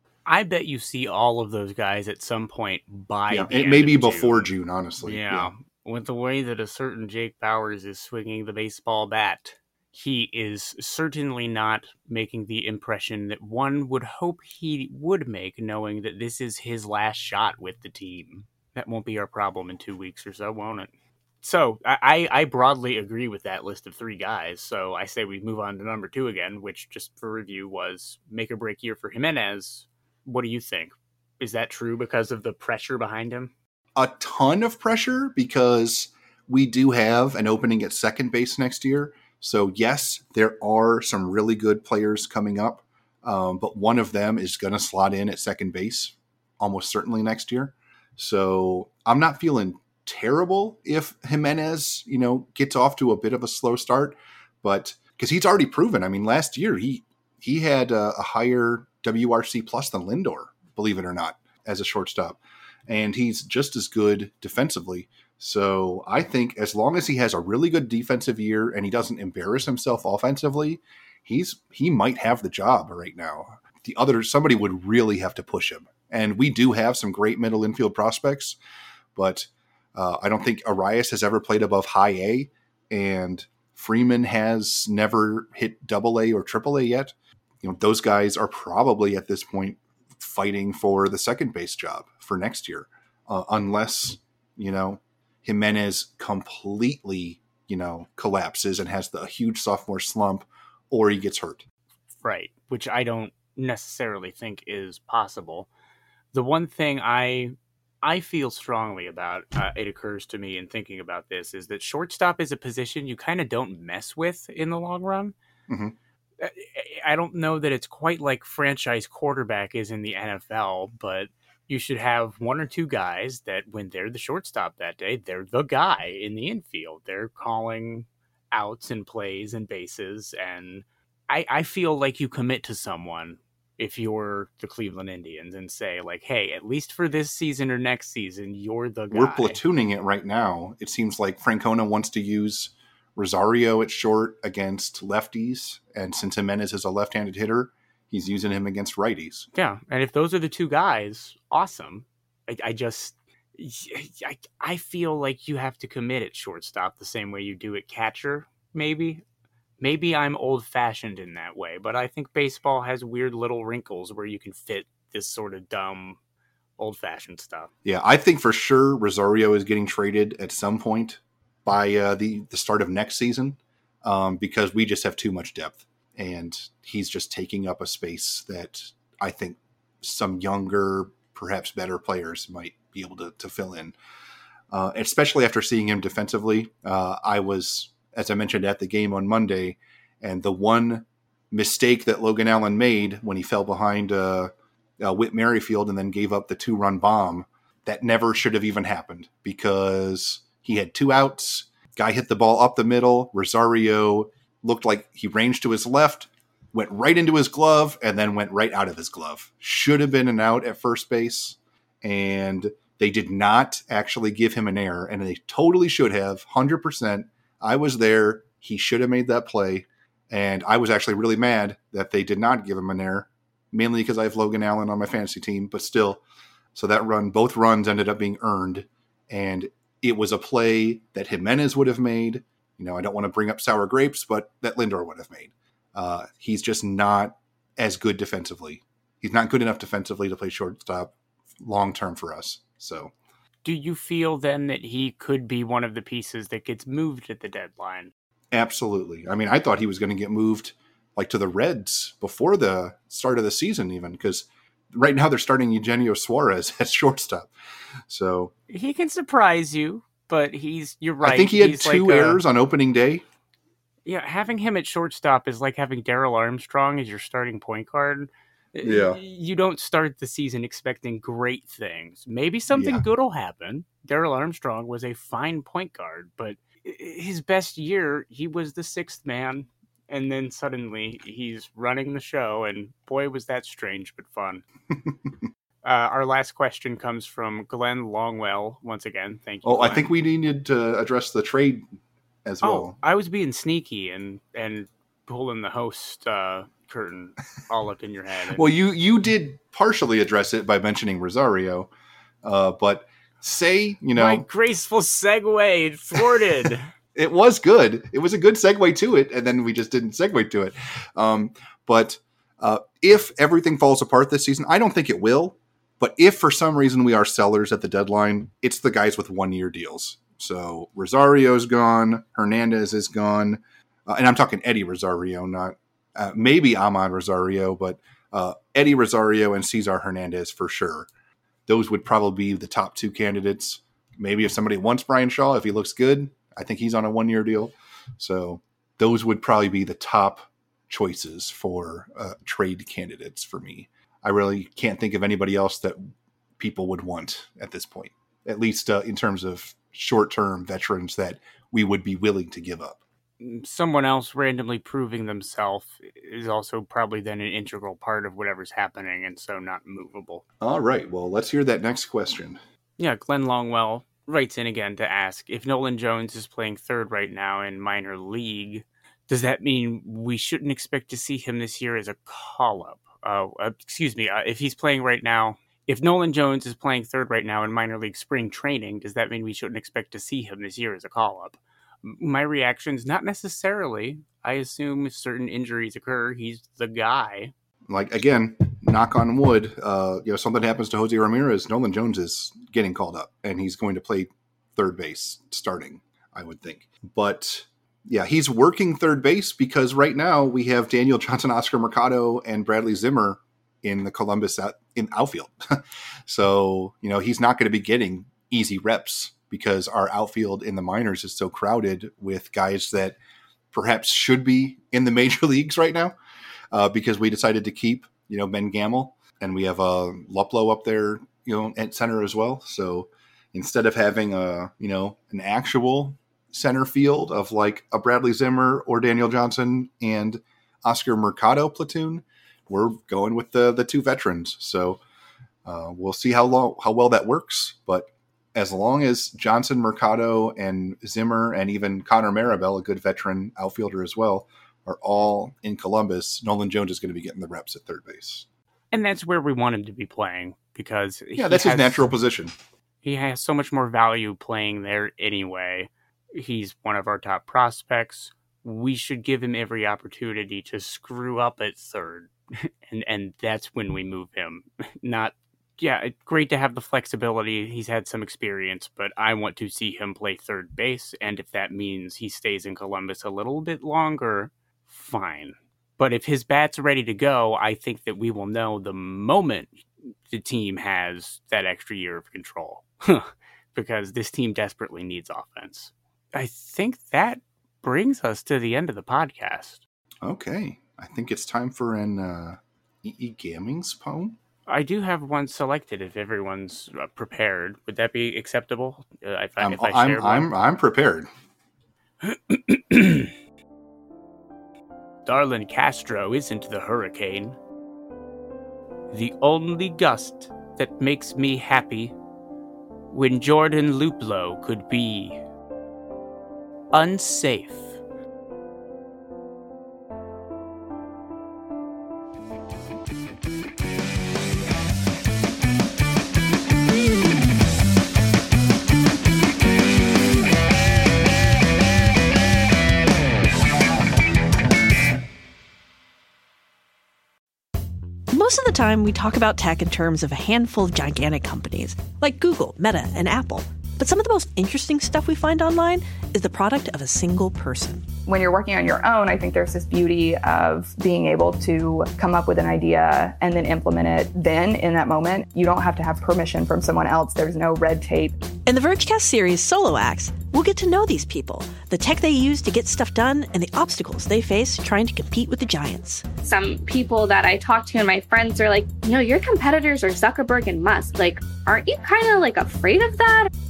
I bet you see all of those guys at some point by yeah, it may be before June, honestly. Yeah. yeah. With the way that a certain Jake Bauers is swinging the baseball bat, he is certainly not making the impression that one would hope he would make, knowing that this is his last shot with the team. That won't be our problem in two weeks or so, won't it? So I, I broadly agree with that list of three guys. So I say we move on to number two again, which just for review was make or break year for Jimenez. What do you think? Is that true because of the pressure behind him? A ton of pressure because we do have an opening at second base next year so, yes, there are some really good players coming up, um, but one of them is going to slot in at second base almost certainly next year. So, I'm not feeling terrible if Jimenez, you know, gets off to a bit of a slow start, but because he's already proven. I mean, last year he he had a, a higher WRC plus than Lindor, believe it or not, as a shortstop, and he's just as good defensively. So I think as long as he has a really good defensive year and he doesn't embarrass himself offensively, he's he might have the job right now. The other somebody would really have to push him. And we do have some great middle infield prospects, but uh, I don't think Arias has ever played above high A, and Freeman has never hit double A or triple A yet. You know, those guys are probably at this point fighting for the second base job for next year, uh, unless you know, Jimenez completely, you know, collapses and has the huge sophomore slump, or he gets hurt. Right, which I don't necessarily think is possible. The one thing I I feel strongly about uh, it occurs to me in thinking about this is that shortstop is a position you kind of don't mess with in the long run. Mm-hmm. I don't know that it's quite like franchise quarterback is in the NFL, but you should have one or two guys that when they're the shortstop that day, they're the guy in the infield. They're calling outs and plays and bases. And I, I feel like you commit to someone if you're the Cleveland Indians and say, like, hey, at least for this season or next season, you're the guy. We're platooning it right now. It seems like Francona wants to use Rosario at short against lefties. And since Jimenez is a left handed hitter, he's using him against righties. Yeah, and if those are the two guys, awesome. I, I just I, I feel like you have to commit at shortstop the same way you do at catcher. Maybe, maybe I'm old fashioned in that way, but I think baseball has weird little wrinkles where you can fit this sort of dumb old fashioned stuff. Yeah, I think for sure Rosario is getting traded at some point by uh, the the start of next season um, because we just have too much depth and he's just taking up a space that I think some younger, perhaps better players might be able to, to fill in. Uh, especially after seeing him defensively, uh, I was, as I mentioned, at the game on Monday, and the one mistake that Logan Allen made when he fell behind uh, uh Whit Merrifield and then gave up the two run bomb, that never should have even happened because he had two outs. Guy hit the ball up the middle. Rosario looked like he ranged to his left, went right into his glove, and then went right out of his glove. Should have been an out at first base, and they did not actually give him an error, and they totally should have. Hundred percent. I was there. He should have made that play, and I was actually really mad that they did not give him an error, mainly because I have Logan Allen on my fantasy team. But still, so that run, both runs ended up being earned, and it was a play that Jimenez would have made you know, I don't want to bring up sour grapes, but that Lindor would have made. Uh, he's just not as good defensively. He's not good enough defensively to play shortstop long term for us. So, do you feel then that he could be one of the pieces that gets moved at the deadline? Absolutely. I mean, I thought he was going to get moved like to the Reds before the start of the season, even because right now they're starting Eugenio Suarez at shortstop. So he can surprise you but he's you're right. I think he had he's two like errors a, on opening day. Yeah, having him at shortstop is like having Darrell Armstrong as your starting point guard. Yeah. You don't start the season expecting great things. Maybe something yeah. good will happen. Darrell Armstrong was a fine point guard, but uh, his best year, he was the sixth man. And then suddenly he's running the show, and boy, was that strange but fun. Uh, our last question comes from Glenn Longwell. Once again, thank you. Oh, Glenn. I think we needed to address the trade as oh, well. I was being sneaky and and pulling the host uh, curtain all up in your head. well, you you did partially address it by mentioning Rosario, uh, but say you know my graceful segue thwarted. it was good. It was a good segue to it, and then we just didn't segue to it. Um, but uh, if everything falls apart this season, I don't think it will. But if for some reason we are sellers at the deadline, it's the guys with one year deals. So Rosario's gone, Hernandez is gone, uh, and I'm talking Eddie Rosario, not uh, maybe Amed Rosario, but uh, Eddie Rosario and Cesar Hernandez for sure. Those would probably be the top two candidates. Maybe if somebody wants Bryan Shaw, if he looks good, I think he's on a one year deal. So those would probably be the top choices for uh, trade candidates for me. I really can't think of anybody else that people would want at this point, at least uh, in terms of short term veterans that we would be willing to give up. Someone else randomly proving themselves is also probably then an integral part of whatever's happening and so not movable. All right. Well, let's hear that next question. Yeah, Glenn Longwell writes in again to ask if Nolan Jones is playing third right now in minor league, does that mean we shouldn't expect to see him this year as a call up? uh, uh, excuse me, uh, if he's playing right now, if Nolan Jones is playing third right now in minor league spring training, does that mean we shouldn't expect to see him this year as a call up? My reaction is not necessarily. I assume if certain injuries occur, he's the guy. Like again, knock on wood. Uh, you know, something happens to Jose Ramirez, Nolan Jones is getting called up, and he's going to play third base starting, I would think. But yeah, he's working third base because right now we have Daniel Johnson, Oscar Mercado, and Bradley Zimmer in the Columbus out, in outfield. so, you know, he's not going to be getting easy reps because our outfield in the minors is so crowded with guys that perhaps should be in the major leagues right now uh, because we decided to keep, you know, Ben Gamel and we have a uh, Luplow up there, you know, at center as well. So instead of having a, you know, an actual center field of like a Bradley Zimmer or Daniel Johnson and Oscar Mercado platoon, we're going with the the two veterans. So uh, we'll see how long how well that works. But as long as Johnson, Mercado, and Zimmer, and even Connor Marabell, a good veteran outfielder as well, are all in Columbus, Nolan Jones is going to be getting the reps at third base. And that's where we want him to be playing because yeah, that's has, his natural position. He has so much more value playing there anyway. He's one of our top prospects. We should give him every opportunity to screw up at third. and and that's when we move him. Not yeah, great to have the flexibility. He's had some experience, but I want to see him play third base and if that means he stays in Columbus a little bit longer, fine. But if his bat's ready to go, I think that we will know the moment the team has that extra year of control. because this team desperately needs offense. I think that brings us to the end of the podcast. Okay. I think it's time for an uh, E.E. Cummings poem. I do have one selected if everyone's uh, prepared. Would that be acceptable? Uh, if I, I I'm, I'm, I'm prepared. Darlin Castro isn't the hurricane. The only gust that makes me happy when Jordan Luplow could be unsafe. Most of the time, we talk about tech in terms of a handful of gigantic companies like Google, Meta, and Apple. But some of the most interesting stuff we find online is the product of a single person. When you're working on your own, I think there's this beauty of being able to come up with an idea and then implement it then in that moment. You don't have to have permission from someone else, there's no red tape. In the Vergecast series Solo Acts, we'll get to know these people, the tech they use to get stuff done, and the obstacles they face trying to compete with the giants. Some people that I talk to and my friends are like, you know, your competitors are Zuckerberg and Musk. Like, aren't you kind of like afraid of that?